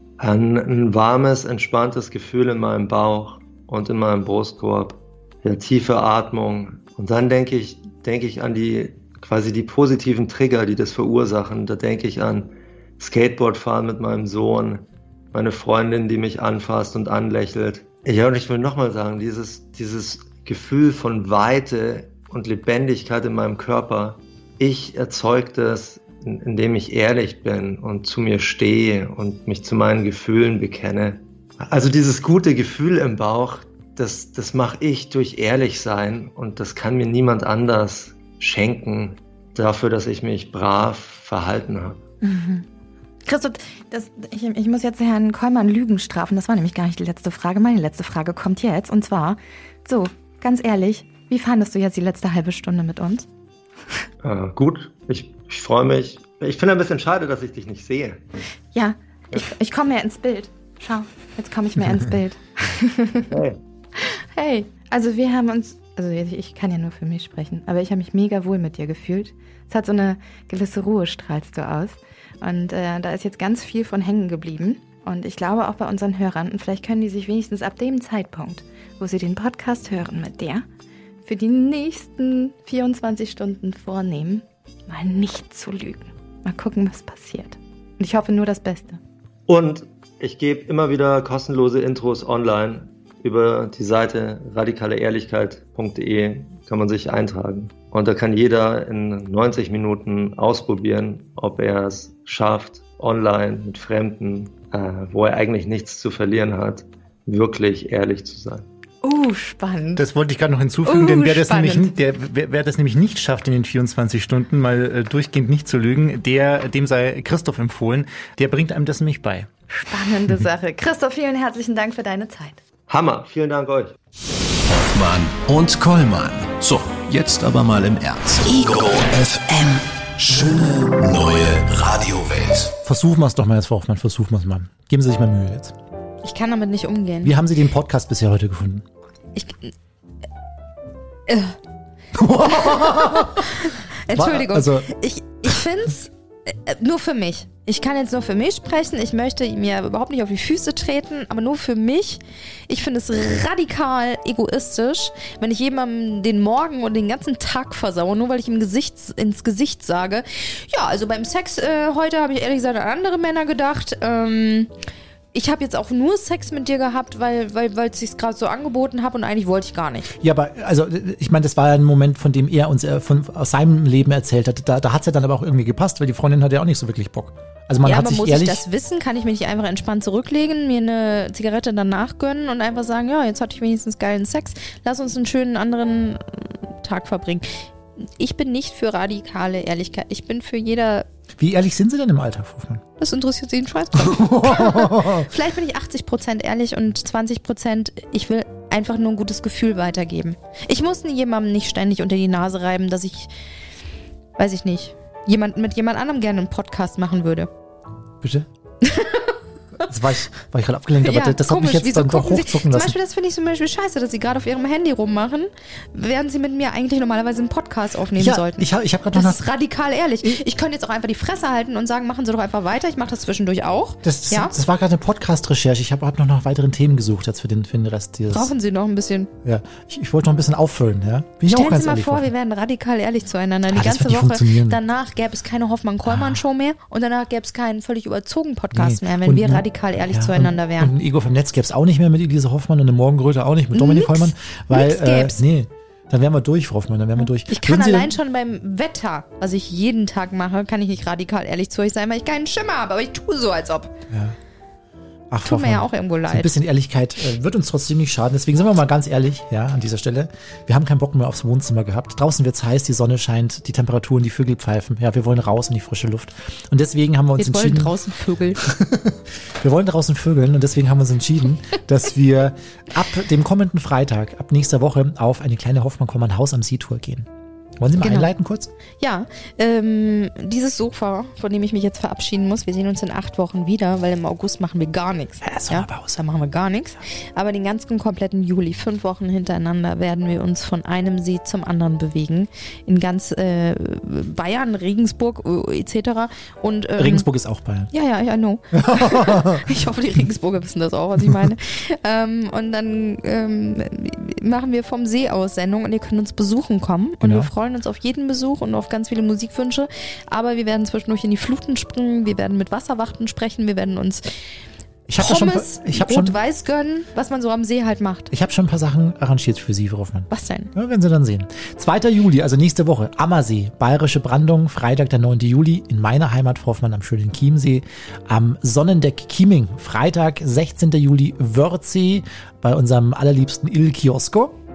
Ein, ein warmes, entspanntes Gefühl in meinem Bauch und in meinem Brustkorb. Ja, tiefe Atmung. Und dann denke ich, denke ich an die quasi die positiven Trigger, die das verursachen. Da denke ich an Skateboardfahren mit meinem Sohn, meine Freundin, die mich anfasst und anlächelt. Ja, und ich will nochmal sagen, dieses, dieses Gefühl von Weite und Lebendigkeit in meinem Körper, ich erzeuge das, indem ich ehrlich bin und zu mir stehe und mich zu meinen Gefühlen bekenne. Also dieses gute Gefühl im Bauch, das, das mache ich durch ehrlich sein und das kann mir niemand anders schenken dafür, dass ich mich brav verhalten habe. Mhm. Christoph, das, ich, ich, muss jetzt Herrn Kollmann Lügen strafen. Das war nämlich gar nicht die letzte Frage. Meine letzte Frage kommt jetzt. Und zwar, so, ganz ehrlich, wie fandest du jetzt die letzte halbe Stunde mit uns? Äh, gut, ich, ich freue mich. Ich finde ein bisschen schade, dass ich dich nicht sehe. Ja, ich, ich komme mehr ins Bild. Schau, jetzt komme ich mehr ins Bild. hey. Hey, also wir haben uns also ich kann ja nur für mich sprechen, aber ich habe mich mega wohl mit dir gefühlt. Es hat so eine gewisse Ruhe strahlst du aus. Und äh, da ist jetzt ganz viel von hängen geblieben. Und ich glaube auch bei unseren Hörern, und vielleicht können die sich wenigstens ab dem Zeitpunkt, wo sie den Podcast hören mit der, für die nächsten 24 Stunden vornehmen, mal nicht zu lügen. Mal gucken, was passiert. Und ich hoffe nur das Beste. Und ich gebe immer wieder kostenlose Intros online über die Seite radikaleehrlichkeit.de kann man sich eintragen. Und da kann jeder in 90 Minuten ausprobieren, ob er es schafft, online mit Fremden, äh, wo er eigentlich nichts zu verlieren hat, wirklich ehrlich zu sein. Oh, spannend. Das wollte ich gerade noch hinzufügen, uh, denn wer das, nämlich, der, wer, wer, das nämlich nicht schafft, in den 24 Stunden mal äh, durchgehend nicht zu lügen, der, dem sei Christoph empfohlen. Der bringt einem das nämlich bei. Spannende Sache. Christoph, vielen herzlichen Dank für deine Zeit. Hammer, vielen Dank euch. Hoffmann und Kollmann. So, Jetzt aber mal im Ernst. Ego FM. Schöne neue Radiowelt. Versuchen wir es doch mal jetzt, Frau Hoffmann, versuchen wir es mal. Geben Sie sich mal Mühe jetzt. Ich kann damit nicht umgehen. Wie haben Sie den Podcast bisher heute gefunden? Ich, äh, Entschuldigung. Also- ich ich finde es nur für mich. Ich kann jetzt nur für mich sprechen. Ich möchte mir überhaupt nicht auf die Füße treten, aber nur für mich. Ich finde es radikal egoistisch, wenn ich jemandem den Morgen und den ganzen Tag versaue, nur weil ich ihm Gesicht, ins Gesicht sage. Ja, also beim Sex äh, heute habe ich ehrlich gesagt an andere Männer gedacht. Ähm, ich habe jetzt auch nur Sex mit dir gehabt, weil weil weil es sich gerade so angeboten habe und eigentlich wollte ich gar nicht. Ja, aber also ich meine, das war ja ein Moment, von dem er uns äh, von, aus seinem Leben erzählt hat. Da, da hat es ja dann aber auch irgendwie gepasst, weil die Freundin hatte ja auch nicht so wirklich Bock. Also man ja, hat aber sich muss ehrlich. ich das wissen? Kann ich mich nicht einfach entspannt zurücklegen, mir eine Zigarette danach gönnen und einfach sagen, ja, jetzt hatte ich wenigstens geilen Sex, lass uns einen schönen anderen Tag verbringen. Ich bin nicht für radikale Ehrlichkeit. Ich bin für jeder. Wie ehrlich sind Sie denn im Alltag, Frau Hoffmann? Das interessiert Sie den Scheiß. Vielleicht bin ich 80% ehrlich und 20% ich will einfach nur ein gutes Gefühl weitergeben. Ich muss jemandem nicht ständig unter die Nase reiben, dass ich, weiß ich nicht, jemand, mit jemand anderem gerne einen Podcast machen würde. Bitte? Jetzt war ich, war ich gerade abgelenkt, aber Ja, das hat mich komisch. jetzt dann doch hochzucken Zum lassen. Beispiel, das finde ich zum Beispiel scheiße, dass Sie gerade auf Ihrem Handy rummachen, während Sie mit mir eigentlich normalerweise einen Podcast aufnehmen Ja, sollten. ich habe ich hab gerade noch das nach, ist radikal ehrlich. Ich könnte jetzt auch einfach die Fresse halten und sagen, machen Sie doch einfach weiter. Ich mache das zwischendurch auch. das, das, ja? das war gerade eine Podcast-Recherche. Ich habe hab noch nach weiteren Themen gesucht jetzt für den, für den Rest dieses. Brauchen Sie noch ein bisschen. Ja, ich, ich wollte noch ein bisschen auffüllen, ja. Bin ich auch Stellen ganz Sie mal vor, Frau wir wären radikal ehrlich zueinander. Die Ah, das ganze Woche. Ah. Danach gäbe es keine Hoffmann-Kollmann-Show mehr und danach gäbe es keinen völlig überzogen Podcast Nee. mehr, wenn Und wir ein- radikal ehrlich ja, zueinander wären. Und Ego vom Netz gäbe es auch nicht mehr mit Elise Hoffmann und eine Morgenröte auch nicht mit Dominik Nix. Hollmann. Weil, Nix äh, nee, dann wären wir durch, Frau Hoffmann, dann wären wir durch. Ich kann Würden allein schon beim Wetter, was ich jeden Tag mache, kann ich nicht radikal ehrlich zu euch sein, weil ich keinen Schimmer habe, aber ich tue so, als ob. Ach, Tut mir ja auch irgendwo so Ein leid. bisschen Ehrlichkeit äh, wird uns trotzdem nicht schaden. Deswegen sind wir mal ganz ehrlich, ja, an dieser Stelle. Wir haben keinen Bock mehr aufs Wohnzimmer gehabt. Draußen wird's heiß, die Sonne scheint, die Temperaturen, die Vögel pfeifen. Ja, wir wollen raus in die frische Luft. Und deswegen haben wir uns Wir wollen entschieden. draußen Vögel. Wir wollen draußen vögeln und deswegen haben wir uns entschieden, dass wir ab dem kommenden Freitag, ab nächster Woche, auf eine kleine Hoffmann-Kommand Haus am See-Tour gehen. Wollen Sie mal Genau. einleiten kurz? Ja, ähm, dieses Sofa, von dem ich mich jetzt verabschieden muss, wir sehen uns in acht Wochen wieder, weil im August machen wir gar nichts. Ja, Sommerpause. da machen wir gar nichts. Aber den ganzen kompletten Juli, fünf Wochen hintereinander, werden wir uns von einem See zum anderen bewegen. In ganz äh, Bayern, Regensburg äh, etc. Und, ähm, Regensburg ist auch Bayern. Ja, ja, I know. ich hoffe, die Regensburger wissen das auch, was ich meine. ähm, und dann ähm, machen wir vom See aus Sendung und ihr könnt uns besuchen kommen. Und Genau. wir freuen uns auf jeden Besuch und auf ganz viele Musikwünsche. Aber wir werden zwischendurch in die Fluten springen, wir werden mit Wasserwachten sprechen, wir werden uns Ich habe schon, ich hab schon, Rot-Weiß gönnen, was man so am See halt macht. ich hab schon ein paar Sachen arrangiert für Sie, Frau Hoffmann. Was denn? Ja, werden Sie dann sehen. 2. Juli, also nächste Woche, Ammersee, Bayerische Brandung, Freitag, der 9. Juli, in meiner Heimat Frau Hoffmann am schönen Chiemsee. Am Sonnendeck Chieming, Freitag, 16. Juli, Wörthsee, bei unserem allerliebsten Il Kiosko.